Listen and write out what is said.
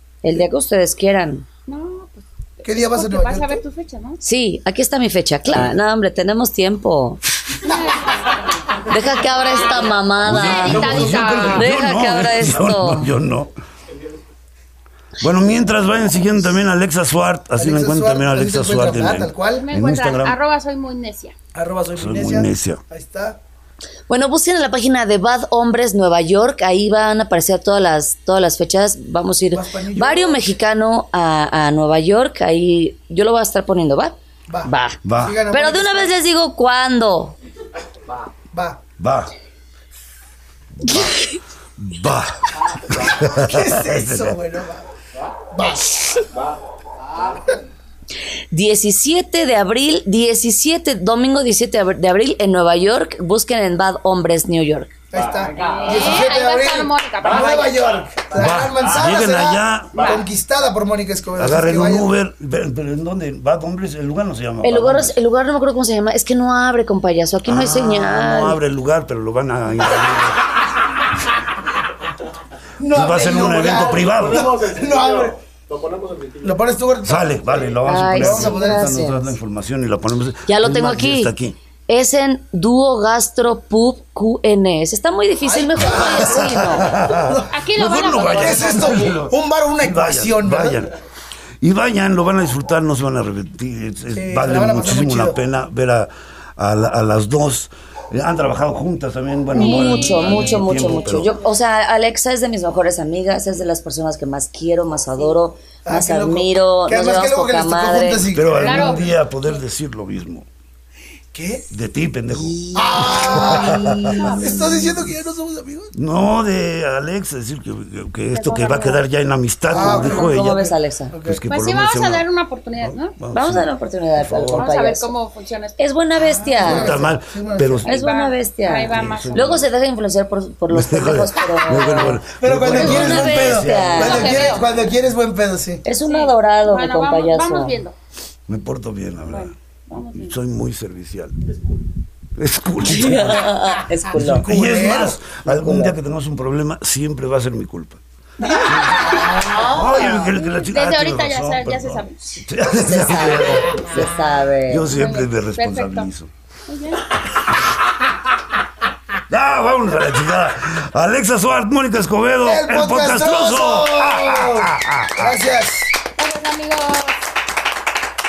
El día que ustedes quieran. No, pues. ¿Qué día vas a porque Nueva vas a ver York? tu fecha, ¿no? Sí, aquí está mi fecha. Ah. Claro, no, hombre, tenemos tiempo. Deja que abra esta mamada. Yo- yo- yo creo que- Deja yo que no, abra ¿eh? esto. Yo no, yo no. Bueno, mientras vayan siguiendo también a Alexa Suart, así la Alexa encuentran Suart, también a así Alexa se Suart en, encuentra, en- tal cual. Me en encuentran Instagram. arroba soy muy necia. Arroba soy, Soy Finesia. muy necia. Ahí está. Bueno, busquen en la página de Bad Hombres Nueva York, ahí van a aparecer todas las, todas las fechas. Vamos a ir Vas, Panillo. vario mexicano a, a Nueva York, ahí yo lo voy a estar poniendo, ¿va? Va. Va. Va, pues, Sigan a Pero de Mónica. una vez les digo cuándo. Va. va. Va. ¿Qué es eso, güey? No, va. 17 de abril, 17, domingo 17 de abr- de abril en Nueva York, busquen en Bad Hombres New York. Ahí está. ahí 17 va de a estar abril. Mónica, para Nueva Nueva York. La Va. Ah, gran manzana Lleguen será allá. conquistada por Mónica Escobedo. Así Agarren que un vayan. Uber. Pero, pero ¿en dónde? Va, hombres, el lugar no se llama. El Bad lugar, Hombres. es- el lugar no me acuerdo cómo se llama, es que no abre con payaso, aquí no hay señal. Ah, No abre el lugar, pero lo van a invadir. No Pues va a abre ser el un lugar. evento privado. Ponemos el No abre. cintillo. Lo ponemos en cintillo. Lo pones tú, güey. Sale, vale, lo vamos a Ay, poner. sí, vamos a poner esta gracias. nosotros la información y la ponemos. Ya lo Es tengo más, ya aquí. Está aquí. Es en Duo Gastro Pub QNS. Está muy difícil, mejor no sí, ¿no? Aquí lo Mejor van a no poner. ¿Qué es esto? Un bar, una Y vayan, ecuación, ¿verdad? vayan. Y vayan, lo van a disfrutar, no se van a arrepentir. es- es- Sí, se vale la van a pasar muchísimo muy la chido. pena ver a, a la- a las dos. Eh, Han trabajado juntas también. Bueno, ahora- Mucho, al mucho, mucho, tiempo, mucho. pero- Yo, o sea, Alexa es de mis mejores amigas, es de las personas que más quiero, más adoro, Ah, más qué loco. admiro. Que Nos además, qué llevamos loco poca que les tocó madre. juntas y... Pero algún Claro. día poder decir lo mismo. ¿Qué? De ti, pendejo. Ah, ¿Estás diciendo que ya no somos amigos? No de Alex, decir que, que- que esto que va a quedar ya en amistad, Ah, como dijo ¿Cómo ella. ves, Alexa? Pues que Pues por sí, lo menos vamos a sea dar una oportunidad, ¿no? una- Vamos a dar la oportunidad al Vamos a ver payaso. cómo funciona este esto. Es Ah. buena bestia. Está mal, Sí, bueno, pero Es buena bestia. Ahí va más. Luego se deja influenciar por, por los pendejos, pero... Bueno, bueno, bueno. Pero cuando Bueno, quieres una buen pedo. bestia. Cuando Lo que quieres, veo. cuando quieres buen pedo, sí. Es un adorado, mi Bueno, vamos, compayazo. vamos viendo. Me porto bien, la verdad. vamos Soy muy servicial. Es cool. Ah, es culón. Y es Culero. más, algún día que tengamos un problema, siempre va a ser mi culpa. Ay, Ángel, que la chica- Desde ah, tienes ahorita ya razón, sabe- ya se perdón. sabe. Sí, ya se Se sabe. sabe, se sabe. Yo siempre me bien, responsabilizo. Muy bien. Ya, vámonos a la chingada. Alexa Suárez, Mónica Escobedo, el, podcastroso. Gracias. Gracias, amigos.